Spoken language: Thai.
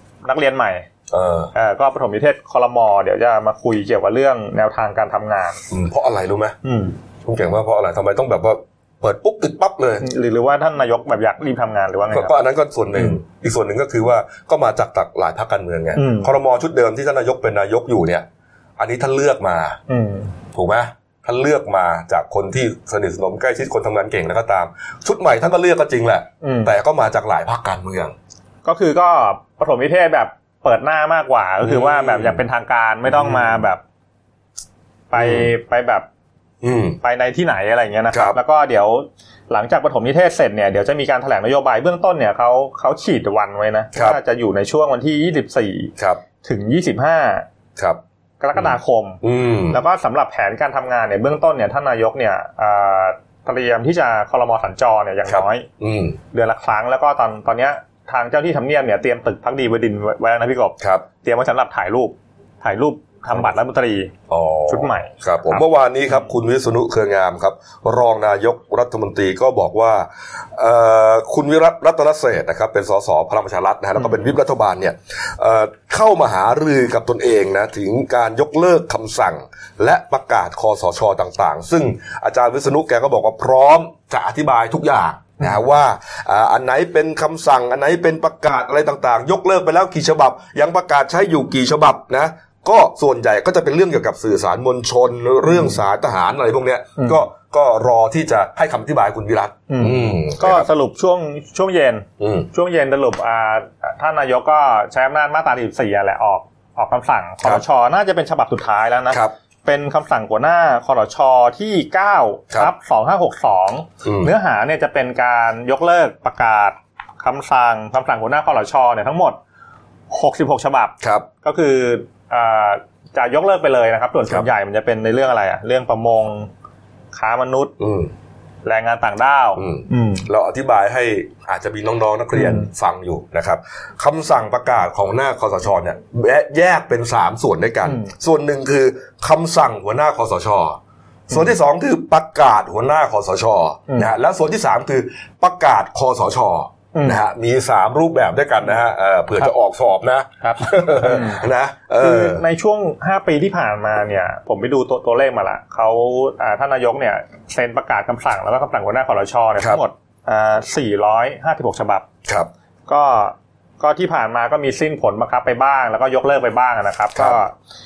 นักเรียนใหม่ เออ เอ่อก็ประถมนิเทศคอรมอเดี๋ยวจะมาคุยเกี่ยวกับเรื่องแนวทางการทำงาน อืมเพราะอะไรรู้ไหม อืม คุณเก่งว่าเพราะอะไรทำไมต้องแบบว่าเปิดปุ๊บติดปั๊บเลย หรือหรือว่าท่านนายกแบบอยากรีบทำงานหรือว่าไงค ก็ รับ ก็อันนั้นก็ส่วนหนึ่ง อืม อีกส่วนหนึ่งก็คือว่าก็มาจากตักหลายพรรคการเมืองไง อืม คอรมอชุดเดิมที่ท่านนายกเป็นนายกอยู่เนี่ย อันนี้ท่านเลือกมา อืม ถูกไหมท่านเลือกมาจากคนที่สนิทสนมใกล้ชิดคนทำงานเก่งแล้วก็ตาม ชุดใหม่ท่านก็เลือกก็จริงแหละ อืม แต่ก็มาจากหลายพรรคการเมือง ก็คือก็ประถมนิเทศแบบเปิดหน้ามากกว่า ก็คือว่าแบบอย่างเป็นทางการไม่ต้องมาแบบ ไป อืม ไปแบบ อืม ไปในที่ไหนอะไรอย่างเงี้ยนะคครัรับ บ แล้วก็เดี๋ยวหลังจากประถมนิเทศเสร็จเนี่ยเดี๋ยวจะมีการแถลงนโยบายเบื้องต้นเนี่ยเขาเขาฉีดวันไว้นะว่าจะอยู่ในช่วงวันที่ ครับ 24 ถึง 25 ครับ กรกฎาคม อืม แล้วก็สำหรับแผนการทำงานเนี่ยเบื้องต้นเนี่ยท่านนายกเนี่ยอ่าเตรียมที่จะคอรมอสัญจรเนี่ยอย่างน้อย อืม เดือนละครั้งแล้วก็ตอนตอนเนี้ยทางเจ้าที่ทำเนียบเนี่ยเตรียมตึกพักดีบดินทร์ไว้ไว้แล้วนะพี่กบ ครับ เตรียมไว้สำหรับถ่ายรูป ถ่ายรูปทำบัตรรัฐมนตรี อ๋อ ชุดใหม่ ครับผม ครับ เมื่อวานนี้ครับ คุณวิษณุเครืองามครับ รองนายกรัฐมนตรีก็บอกว่าเอ่อคุณวิรัตรัตนเศรษฐ์นะครับ เป็นสสพลังประชารัฐนะฮะแล้วก็เป็นวิปรัฐบาลเนี่ยเอ่อเข้ามาหารือกับตนเองนะ ถึงการยกเลิกคำสั่ง และประกาศคอสชต่างๆ ซึ่งอาจารย์วิษณุแกก็บอกว่าพร้อมจะอธิบายทุกอย่างนะฮะว่าอ่าอันไหนเป็นคำสั่ง อันไหนเป็นประกาศอะไรต่างๆ ยกเลิกไปแล้วกี่ฉบับ ยังประกาศใช้อยู่กี่ฉบับนะ ก็ส่วนใหญ่ก็จะเป็นเรื่องเกี่ยวกับสื่อสารมวลชน เรื่องสายทหารอะไรพวกเนี้ย อืม ก็ก็รอที่จะให้คำอธิบายคุณวิรัต อืม อืม ก็สรุปช่วงช่วงเย็น อืม ช่วงเย็นสรุปอ่าท่านนายกก็ใช้อำนาจมาตรา14อะแหละออกออกคำสั่งค ครั อบ รชน่าจะเป็นฉบับสุดท้ายแล้วนะ ครับ เป็นคำสั่งหัวหน้าคอรชที่9 ครับ 2562 ม เนื้อหาเนี่ยจะเป็นการยกเลิกประกาศคำสั่งคำสั่งหัวหน้าคอรชเนี่ยทั้งหมด 66 ฉบับ ครับ ก็คืออ่าจะยกเลิกไปเลยนะครับส่วน ครั ส่ บ วนใหญ่มันจะเป็นในเรื่องอะไรอะเรื่องประมงค้ามนุษย์ อืม แรงงานต่างด้าว อืม อืม เราอธิบายให้อาจจะมีน้องๆนักเรียน อืม ฟังอยู่นะครับคำสั่งประกาศของหน้าคอสชเนี่ยแยกเป็นสามส่วนด้วยกัน ส่วนหนึ่งคือคำสั่งหัวหน้าคอสช ส่วนที่สองคือประกาศหัวหน้าคอสชนะฮะและส่วนที่สามคือประกาศคอสช อืม นะฮะมีสามรูปแบบด้วยกันนะฮะเอ่อเผื่อจะออกสอบนะครับ ม นะเอ คือ อ ในช่วง 5 ปีที่ผ่านมาเนี่ย ผมไปดูตัวตัวเลขมาละเขาอ่าท่านนายกเนี่ยเซ็นประกาศคำสั่งแล้วก็คำสั่งหัวหน้าคอรชเนี่ยทั้งหมดอ่า456 ฉบับ ครับ ก็ก็ที่ผ่านมาก็มีสิ้นผลบังคับไปบ้าง แล้วก็ยกเลิกไปบ้างนะครับ ครับ ก็